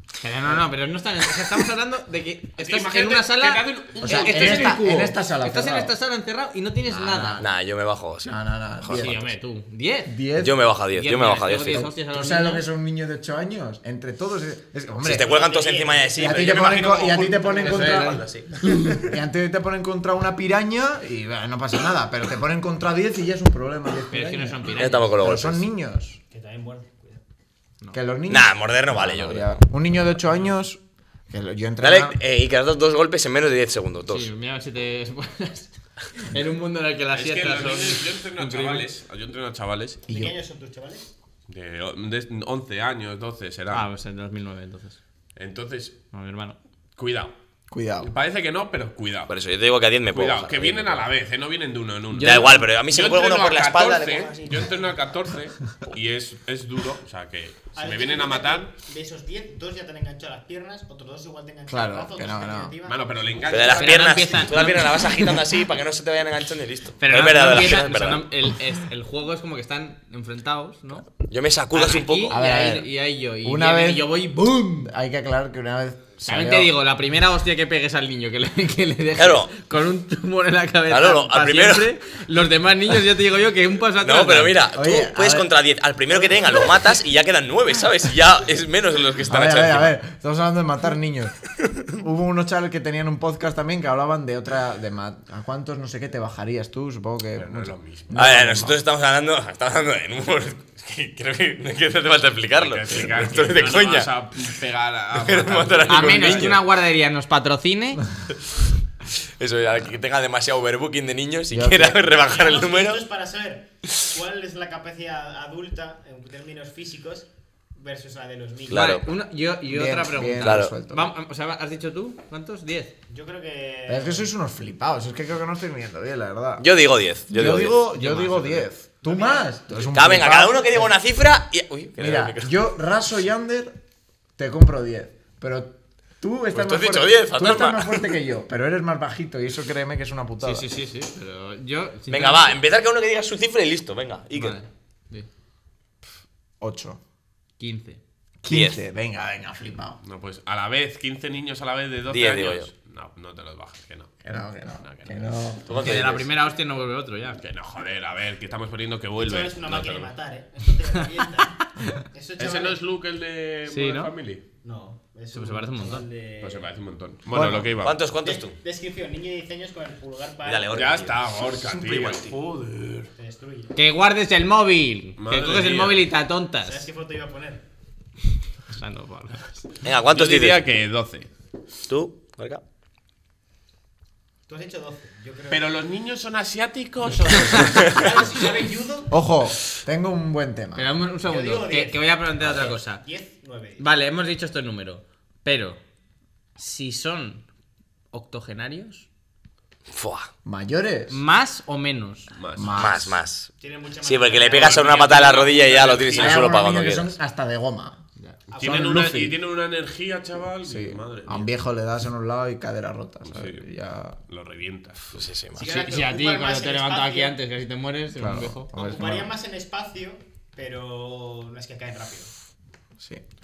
Pero no, no, pero no están. o sea, estamos hablando de que estás Imagínate en una que te sala. hacen un- O sea, eh, en estás un esta- cubo. en esta sala Estás en encerrado. esta sala encerrado y no tienes nada. Nah, yo me bajo. sí. No, no, no. Sí, hombre, tú. ¿Diez? 10. Yo me bajo a 10, yo me bajo a tienes, 10. tengo fijo. hostias a Eh, ¿Tú los sabes lo que niños. son niños de 8 años? Entre todos. Es, es- hombre, Si te cuelgan todos encima de y sí. a ti pero te yo me ponen, imagino co- y a ti te ponen como contra. Sí. Y a ti te ponen contra una piraña y bueno, no pasa nada. Pero te ponen contra 10 y ya es un problema. 10 Pero es que no pirañas. son Ya pirañas. estamos con los Pero golpes. son niños. Que también bueno, cuidado. Que los niños. Nah, morder no vale, yo No, creo. ya. Un niño de 8 años. Que lo- yo entré. Dale, eh, y quedas dos golpes en menos de 10 segundos. Dos. Sí, mira si te En un mundo en el que las Es que siestas los son. niños- yo entreno a chavales, yo entreno a chavales ¿De qué años son tus chavales? de, o- de 11 años, 12 será. Ah, pues en 2009 entonces. Entonces, No, mi hermano. cuidado. Cuidado. Parece que no, pero cuidado. Por eso yo te digo que a 10 me puedo. Cuidado, bajar, que a 10 vienen me a puedo la vez, ¿eh? no vienen de uno en uno. Da igual, pero a mí se Yo me cuelga uno entreno por a la espalda, le 14, cojo así. Yo entreno a 14 y es, es duro, o sea que si Ahora, me ten vienen en a cuenta matar. que De esos 10, dos ya te han enganchado las piernas, otros dos igual te enganchan Claro, el brazo, que otros no, te no. enganchan encima. Mano, pero le Pero de engancha. las Pero no piernas, empiezan- tú la pierna la vas agitando así para que no se te vayan enganchando y listo. Pero No, no, es verdad, no de las empiezan- piernas es o sea, verdad. no- el, es- el juego es como que están enfrentados, ¿no? Yo me sacudo así un Aquí poco. A ver, y a ahí- ver. Y ahí yo. Y, Una viene vez- y yo voy ¡boom! Hay que aclarar que una vez También Salió. te digo, la primera hostia que pegues al niño que le, que le dejes Claro. con un tumor en la cabeza Claro, no, al pa' primero. siempre, los demás niños ya te digo yo que un paso atrás. No, pero dan. mira, tú Oye, a puedes ver. contra 10. Al primero que tengan lo matas y ya quedan 9, ¿sabes? Y ya es menos los que A están ver, a echados ver, a encima. ver, estamos hablando de matar niños. Hubo unos chavales que tenían un podcast también que hablaban de otra, de ma- a cuántos no sé qué te bajarías tú, supongo que... Pero no es mucho. lo mismo. A ver, Ah, nosotros estamos hablando, estamos hablando de números. Es que Creo que no que no hace falta explicarlo. Hay que explicar Esto es que de no nos coña. vas a pegar a- a Pero matar. matar a A ningún Ah, menos que niño. una guardería nos patrocine, Eso, ya, que tenga demasiado overbooking de niños y Ya, quiera rebajar el Digamos que número. Esto es para saber cuál es la capacidad adulta en términos físicos versus la de los niños. Claro. Vale, una- yo- y Bien, otra bien pregunta. Claro. resuelto. Vam- o sea, ¿has dicho tú? ¿Cuántos? ¿Diez? Yo creo que. Pero es que sois unos flipados, es que creo que no estoy midiendo bien, la verdad. Yo digo 10. Yo, digo, 10. digo, Yo yo más, digo yo creo. 10. ¿Tú más? Tú eres un Cada, venga, flipado. cada uno que diga una cifra y. Uy, que le da el Mira, micro. yo, Raso y Ander, te compro 10. Pero tú estás, Pues tú más, has dicho fuerte, 10, tú estás fantasma. más fuerte que yo, pero eres más bajito y eso créeme que es una putada. Sí, sí, sí, sí. Pero yo. Venga, va, empezar cada uno que diga su cifra y listo, venga. Iker. Vale. Sí. 8. 15. 15. Venga, venga, flipado. No, pues a la vez, 15 niños a la vez de 12 Diez, digo años. No, no te los bajes, que no. Que no, que no. que Que no. no. ¿Tú cuánto Que de la dices? primera hostia no vuelve otro ya. Que no, joder, a ver, que estamos poniendo que Esto vuelve. es una No te máquina de lo- matar, ¿eh? Esto te revienta. Eso, Ese chaval- no es Luke, el de Sí, Modern ¿no? Family. No, es Se me parece un montón. chaval de- Pues se parece un montón. Bueno, lo que iba. ¿Cuántos, cuántos tú? De- Descripción: niño de 10 años con el pulgar para. Dale, Gorka, Ya tío. está, Gorka, un tío. playboy, tío. Joder. Te destruye. Que guardes el móvil. Madre que coges el mía. móvil y te ¿Sabes atontas. qué foto iba a poner? Santo palabras. Venga, ¿cuántos Yo diría dices? que 12. ¿Tú? Gorka. Tú has hecho 12. Yo creo Pero que. los niños son asiáticos o no son? ¿Sabes si saben judo? Ojo, tengo un buen tema. Pero un, un Yo digo segundo, que, diez. que voy a plantear otra cosa. 10, 9. Vale, hemos dicho este número. Pero, si son octogenarios, Fua. ¿Mayores? más o menos. Más. Más, más. Tiene mucha más. Sí, porque le pegas a una pata a la rodilla y ya lo tienes en Hay el suelo para algunos cuando niños que quieras. son hasta de goma. Tienen Son una, Luffy. y tienen una energía, chaval. Sí. Madre A un mía. viejo le das en un lado y cadera rota. ¿sabes? Sí. Y Ya... Lo Pues revientas. Sí, sí, más. Sí, Claro, Si, que si a ti, ocupan cuando más te el levantas aquí espacio. antes, casi te mueres, eres Claro. un viejo. A ver, es Ocuparían normal. más en espacio, pero no es que caen rápido. Sí.